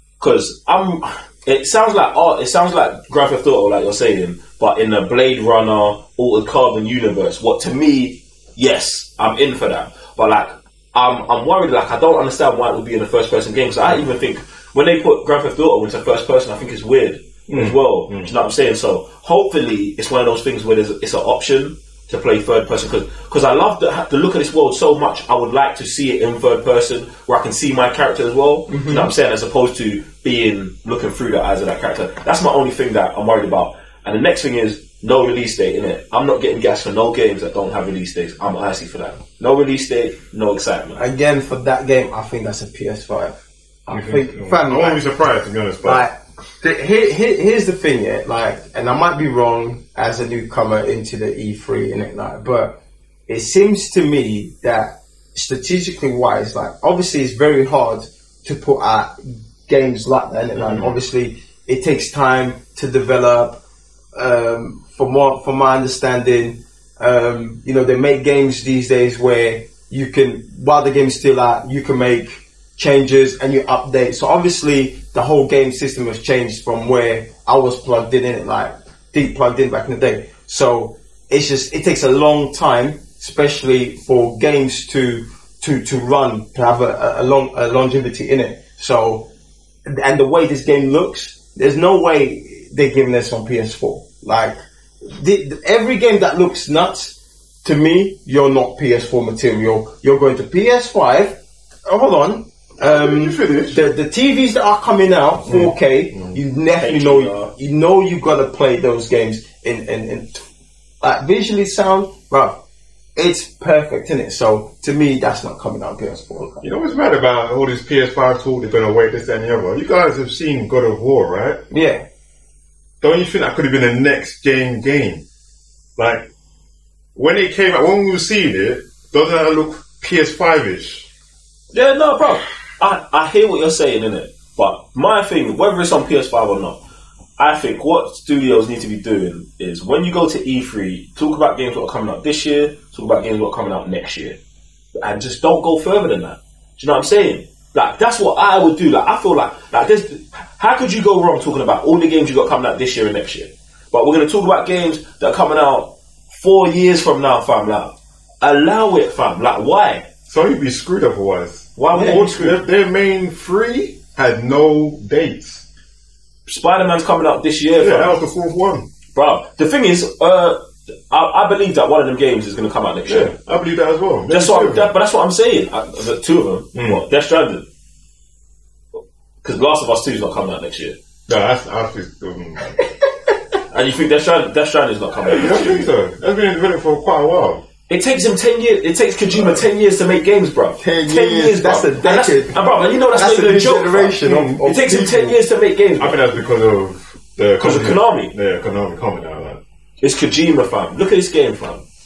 because I'm, it sounds like oh, it sounds like Grand Theft Auto, like you're saying, but in the Blade Runner Altered Carbon universe. What to me, yes, I'm in for that. But like, I'm I'm worried. Like, I don't understand why it would be in a first person game. So I even think when they put Grand Theft Auto into first person, I think it's weird mm. as well. Mm. Do you know what I'm saying? So hopefully, it's one of those things where there's it's an option to play third person because because I love the, the look of this world so much. I would like to see it in third person where I can see my character as well. Mm-hmm. You know what I'm saying? As opposed to being looking through the eyes of that character. That's my only thing that I'm worried about. And the next thing is no release date in it. I'm not getting gas for no games that don't have release dates. I'm icy for that. No release date, no excitement. Again, for that game, I think that's a PS5. I think, fam, I won't be surprised to be honest. But Like, the, here, here, here's the thing, yeah. Like, and I might be wrong as a newcomer into the E3 in it, like, but it seems to me that strategically wise, like, obviously it's very hard to put out games like that, innit? Like, obviously it takes time to develop. Um, from what, from my understanding, um, you know, they make games these days where you can, while the game's still out, you can make changes and you update. So obviously the whole game system has changed from where I was plugged in, in it, like deep plugged in back in the day. So it's just it takes a long time, especially for games to to to run to have a, a long a longevity in it. So and the way this game looks, there's no way they're giving us on PS4. Like the, every game that looks nuts to me, you're not PS4 material. You're going to PS5. Oh, hold on. Um, the the TVs that are coming out 4K, you definitely know you know you got to play those games in in, in like visually sound, bro. It's perfect, isn't it? So to me, that's not coming out on PS4. You know what's mad about all this PS5 talk? They're gonna wait this and the other. You guys have seen God of War, right? Yeah, Don't you think that could have been a next gen game? Like when it came out, when we were seeing it, doesn't that look PS5 ish? Yeah, no, bro. I, I hear what you're saying, innit? But my thing, whether it's on PS5 or not, I think what studios need to be doing is when you go to E3, talk about games that are coming out this year, talk about games that are coming out next year. And just don't go further than that. Do you know what I'm saying? Like, that's what I would do. Like, I feel like, like, there's, how could you go wrong talking about all the games you got coming out this year and next year? But we're going to talk about games that are coming out four years from now, fam. Like, allow it, fam. Like, why? So you'd be screwed otherwise. Why you be screwed? their, their main three had no dates. Spider Man's coming out this year, Yeah, fam. that was the fourth one. bro. The thing is, uh, I, I believe that one of them games is going to come out next Yeah, year. I believe that as well. That's what, I'm, that, but that's what I'm saying. Uh, the two of them, Mm. what? Death Stranding. Because Last of Us Two is not coming out next year, No, that's, that's just, um, and you think Death Stranding is not coming out I next year. think so. That's been in development for quite a while. It takes him ten years. It takes Kojima ten years to make games, bro. 10 years, that's bro. a And that's- decade. And, bro, and you know that's, That's not a even new a joke. generation of- it of takes him ten years to make games. I Bro. think that's because of the Because of Konami. Yeah, Konami coming out. Like. It's Kojima, fam. Look at this game, fam.